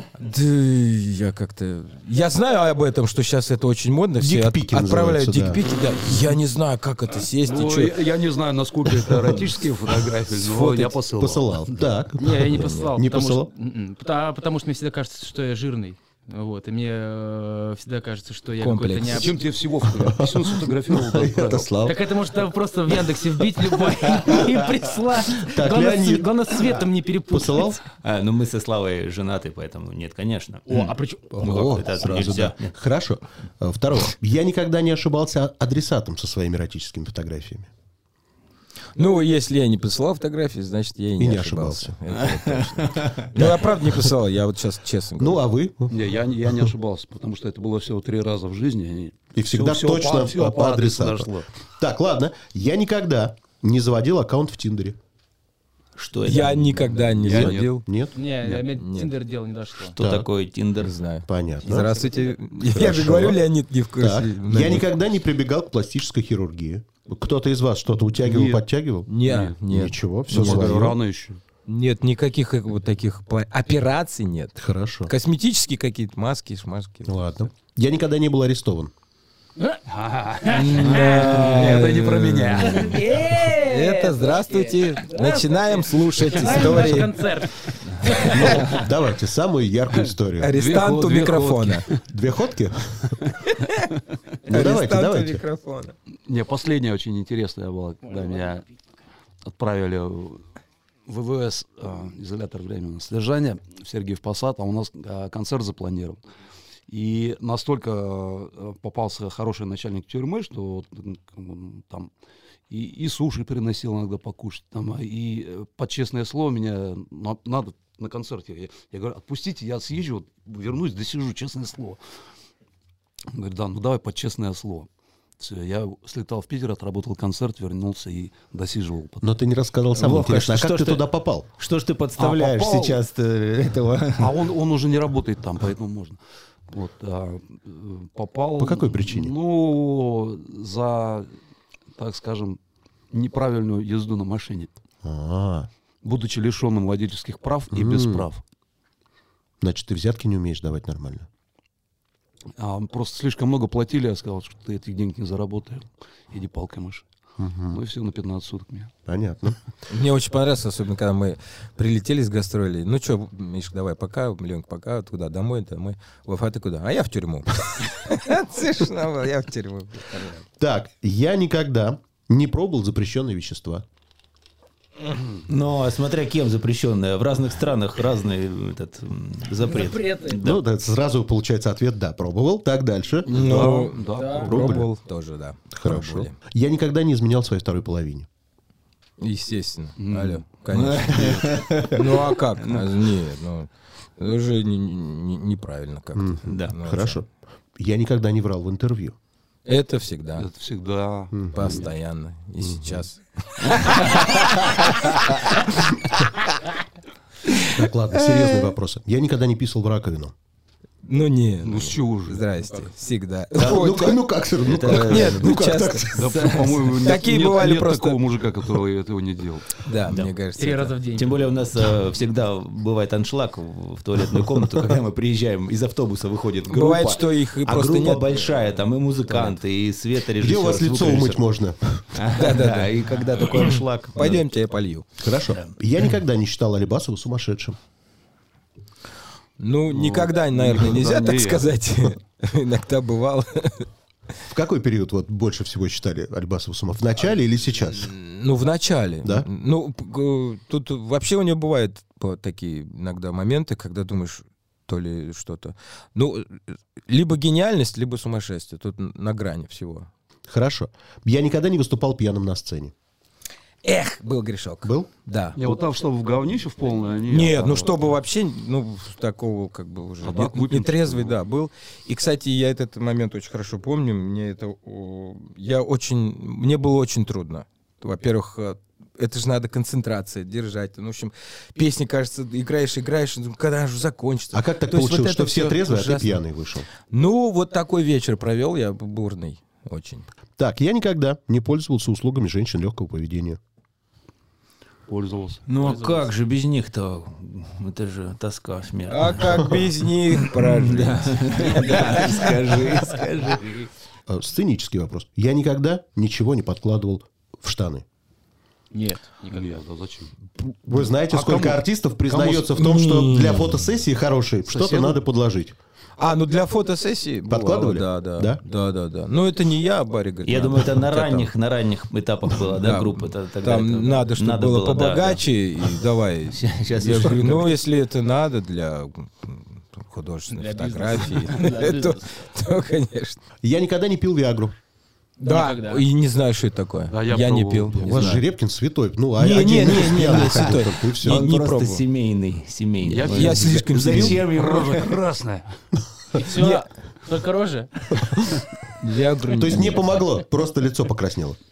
да, я как-то... Я знаю об этом, что сейчас это очень модно. Все от- Дикпики отправляют называются, да. дикпики. Да. Я не знаю, как это сесть Ну, и чё. я, я не знаю, насколько это эротические фотографии, но я посылал. Посылал. Так. Не, я не посылал. Не потому посылал? что- М-м, пота- Потому что мне всегда кажется, что я жирный. Вот, и мне э, всегда кажется, что я какой-то Комплекс. не... Зачем тебе всего фотографировал? Если он сфотографировал, да, Это отправил. слава. Так это может там просто в Яндексе вбить любой и прислать. Так, Главное, с- Леонид. Главное, с цветом не перепутать. Посылал? А, ну, мы со Славой женаты, поэтому нет, конечно. О, а причем... Ну, как-то это сразу нельзя. да. Хорошо. А, Второе. Я никогда не ошибался а- адресатом со своими эротическими фотографиями. Ну, если я не посылал фотографии, значит, я и не, не ошибался. Это точно. Ну, я правда не посылал, я вот сейчас честно Ну, говорю. а вы? Не, я, не- я не ошибался, потому что это было всего три раза в жизни. и И всегда всё- всё точно по, всё по адресату. дошло. Так, ладно. Я никогда не заводил аккаунт в Тиндере. Что это? Я никогда не Я заводил. Нет? Не, у меня Тиндер дело не дошло. Что Да. такое Тиндер? Не знаю. Понятно. Здравствуйте. Я же говорю, Леонид не в курсе. Так. Я Наверное. никогда не прибегал к пластической хирургии. Кто-то из вас что-то утягивал, Нет. подтягивал? Не, нет. Ничего, все Всё свое. рано еще. Нет, никаких э, вот таких пла- операций нет. Хорошо. Косметические какие-то маски, шмашки. Ладно. Я никогда не был арестован. Это не про меня. Это здравствуйте. Начинаем слушать Знаешь, наш истории. концерт. Давайте самую яркую историю. Две ход- Арестанту две микрофона. Две ходки? Ну, давайте, Арестанту давайте. микрофона. Не, последняя очень интересная была, когда меня отправили в ВВС, э, изолятор временного содержания, в Сергеев Посад, а у нас э, концерт запланирован. И настолько э, попался хороший начальник тюрьмы, что вот, м, как бы, м, там и, и суши приносил иногда покушать. Там, а, и э, под честное слово меня на- надо на концерт. Я, я говорю, отпустите, я съезжу, вот вернусь, досижу, честное слово. Он говорит, да, ну давай под честное слово. Все, я слетал в Питер, отработал концерт, вернулся и досиживал. потом. Но ты не рассказал самое Вовка, интересное. А что как ж ты ты- туда попал? Что ж ты подставляешь попал. сейчас э, этого? А он, он уже не работает там, поэтому можно. Вот, а, э, попал... По какой причине? Ну, за, так скажем, неправильную езду на машине. А, Будучи лишенным водительских прав и без прав. значит, ты взятки не умеешь давать нормально. А, просто слишком много платили, я сказал, что ты этих денег не заработаешь. Иди палкой маши. Ну и все, на 15 суток меня. Понятно. Мне очень понравилось, особенно когда мы прилетели с гастролей. Ну что, Мишка, давай пока, Ленка, пока, туда, домой, домой. Вов, а ты куда? А я в тюрьму. Смешно было, я в тюрьму. Так, я никогда не пробовал запрещенные вещества. Но смотря кем запрещенное. В разных странах разный э, этот м, запрет. Э, Ну, да, сразу получается ответ «да», пробовал. Так, дальше. Ну, да, да. пробовал. Тоже, да. Хорошо. Пробовали. Я никогда не изменял своей второй половине. Естественно. Алло, конечно. Ну а как? А, Нет, ну... Это уже не- не- неправильно как-то. Да, Ну, Хорошо. Я никогда не врал в интервью. Это всегда. Это всегда... Ну Постоянно. И сейчас. Так, ладно, серьезные вопросы. Я никогда не писал в раковину. Ну не. Ну с чего же? Здрасте. Всегда. Ну, ну, как, сэр, ну как? Нет, ну часто. Да, по-моему, нет- Такие нет- бывали нет просто. такого мужика, который этого не делал. Да, мне кажется. Три это- раза в день. Тем более у нас э, всегда бывает аншлаг в, в туалетную комнату, когда мы приезжаем, из автобуса выходит группа. Бывает, что их и а просто группа нет. большая, там и музыканты, и светорежиссер. Где у вас лицо звукорежиссер. умыть можно? А, Да, да, да. И когда такой аншлаг. Пойдемте, я полью. Хорошо. Я никогда не считал Алибасова сумасшедшим. Ну, никогда, наверное, нельзя никогда так не. сказать. Иногда бывало. В какой период вот больше всего считали Алибасова сумасшедшим? В начале или сейчас? Ну, в начале. Да? Ну, п- г- тут вообще у нее бывают по- такие иногда моменты, когда думаешь, то ли что-то. Ну, э, либо гениальность, либо сумасшествие. Тут н- на грани всего. Хорошо. Я никогда не выступал пьяным на сцене. Эх, был грешок. Был? Да. Не, вот там, что в говнище в полное, они... Нет, ну чтобы э, вообще, ну, такого как бы уже А так не- выпьем, нетрезвый, что ли? да, был. И, кстати, я этот момент очень хорошо помню. Мне это, о, я очень, мне было очень трудно. Во-первых, э, это же надо концентрация держать. Ну, в общем, песни, кажется, играешь, играешь, ну, когда же закончится. А как так То есть вот получилось, это что все всё трезвые, а ужасно. ты пьяный вышел? Ну, вот такой вечер провел я бурный очень. Так, я никогда не пользовался услугами женщин легкого поведения. Пользовался. Ну а как же без них-то? Это же тоска смерть. А как без них прожить? Да, скажи, скажи. Э, Сценический вопрос. Я никогда ничего не подкладывал в штаны. Нет, Или никогда. я, да зачем? Вы знаете, сколько артистов признается в а кому- том, что М. для фотосессии хорошей что-то надо подложить. А, ну для фотосессии бывало, Подкладывали? Да, да, Да? да, да, да, Ну это не я, а Барри говорит. Я надо. думаю, это на У тебя там- ранних, на ранних этапах было, да, группа? Т- тогда Там это надо, чтобы было, да, да. побогаче, и давай. щас я еще говорю, ну, если это надо для м, художественной Для фотографии, то, то, конечно. Я никогда не пил Виагру. Да, никогда. и не знаю, что это такое. Да, я я не пил. пробовал. У не вас знаю. Жеребкин святой. Ну, а Не, один не, был не, не, пьяный не, ходил святой. только, и всё. Не- Он не просто пробовал. семейный, семейный. Ну, Я- Я слишком Зачем его? Рожа красная. И все, только рожа. Я говорю, То есть не- не помогло, просто лицо покраснело.